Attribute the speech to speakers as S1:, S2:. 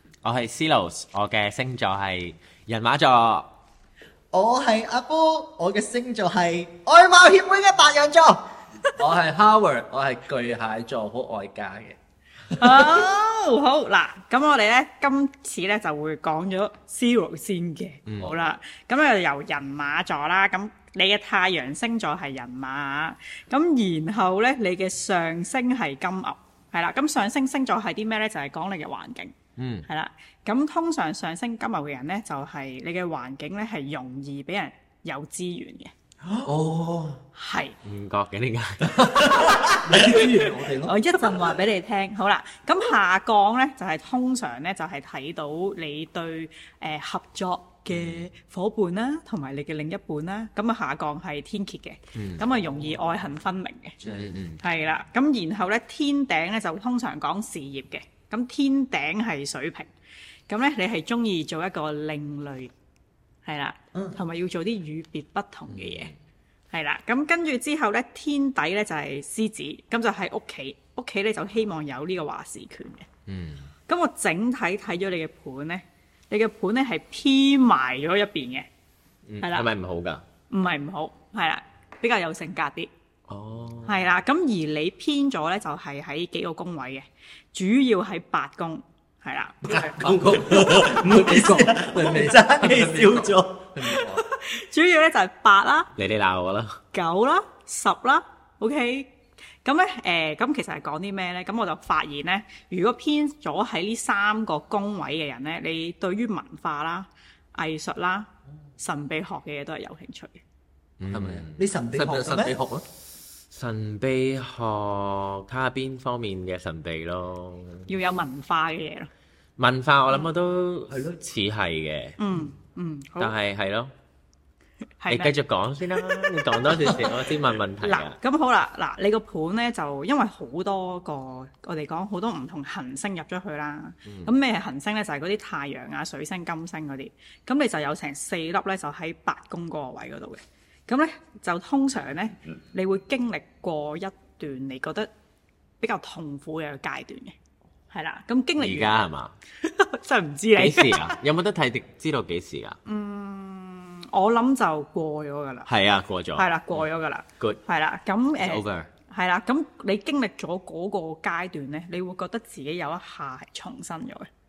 S1: 我係 Silos，我嘅星座係人馬座。
S2: 我係阿波，我嘅星座係外貌協會嘅白羊座。
S3: 我係 Howard，我係巨蟹座，好愛家嘅。
S4: 好好嗱，咁我哋咧今次咧就會講咗 zero 先嘅，好啦，咁啊由人馬座啦，咁你嘅太陽星座係人馬，咁然後咧你嘅上升係金牛，係啦，咁上升星座係啲咩咧？就係、講你嘅環境。
S1: 嗯，
S4: 係啦，咁通常上升金牛嘅人咧，就係、你嘅環境咧係容易俾人有資源嘅，
S3: 哦，
S4: 係。
S1: 唔覺嘅點解？
S3: 你支援我哋咯。
S4: 我一陣話俾你聽。好啦，咁下降咧就係、通常咧就係、睇到你對誒、呃合作嘅伙伴啦，同埋你嘅另一半啦。咁啊下降係天蝎嘅，咁啊、容易愛恨分明嘅。係啦，咁然後咧天頂咧就通常講事業嘅，咁天頂係水瓶，咁咧你係中意做一個另類，係啦，同埋要做啲與別不同嘅嘢，係啦，咁跟住之後咧天底咧就係獅子，咁就喺屋企，屋企咧就希望有呢個話事權嘅。
S1: 嗯，
S4: 咁我整體睇咗你嘅盤咧，你嘅盤咧係偏埋咗一邊嘅，
S1: 嗯
S4: 係啦
S1: 係咪唔好㗎？
S4: 唔係唔好，係啦，比較有性格啲。
S1: 哦，
S4: 係啦，咁而你偏咗咧就係喺幾個宮位嘅，主要係八宮，係啦，
S3: 廣告唔係美國，係美
S2: 真係笑咗。
S4: 主要咧就係八啦、
S1: 你哋鬧我啦。
S4: 九啦、十啦，OK。咁 à, 咧誒，咁、其實係講啲咩咧？咁我就發現咧，如果偏咗喺呢三個宮位嘅人咧，你對於文化啦、藝術啦、神秘學嘅嘢都係有興趣嘅。
S3: 係咪啊？
S2: 你神秘學
S3: 神秘
S2: 嘅
S3: 神秘學
S2: 咩？
S3: 咯，
S1: 神秘學睇下邊方面嘅神秘咯。
S4: 要有文化嘅嘢咯。
S1: 文化我諗我都
S3: 係咯
S1: 似係嘅，
S4: 嗯嗯，好
S1: 但係係咯，你
S4: 係
S1: 繼
S4: 咩
S1: 續講先啦。你講多段時我先問問題
S4: 嗱
S1: 啊，。
S4: 咁好啦，嗱，你個盤咧就因為好多個，我哋講好多唔同行星入咗去啦。
S1: 嗯
S4: 咁咩係行星咧？就係嗰啲太陽啊、水星、金星嗰啲。咁你就有成四粒咧，就喺八宮嗰個位嗰度嘅。咁咧就通常咧，
S1: 嗯
S4: 你會經歷過一段你覺得比較痛苦嘅階段嘅，係啦。咁經
S1: 而
S4: 歷完
S1: 家係嘛？
S4: 真係唔知
S1: 幾
S4: 你，
S1: 時啊？有冇得睇定知道幾時啊？
S4: 嗯我諗就過咗㗎啦，
S1: 係啊，過咗。
S4: 係啦，過咗㗎啦，
S1: Good
S4: 係啦。咁誒。
S1: It's over。
S4: 係啦，咁你經歷咗嗰個階段咧，你會覺得自己有一下係重生咗嘅，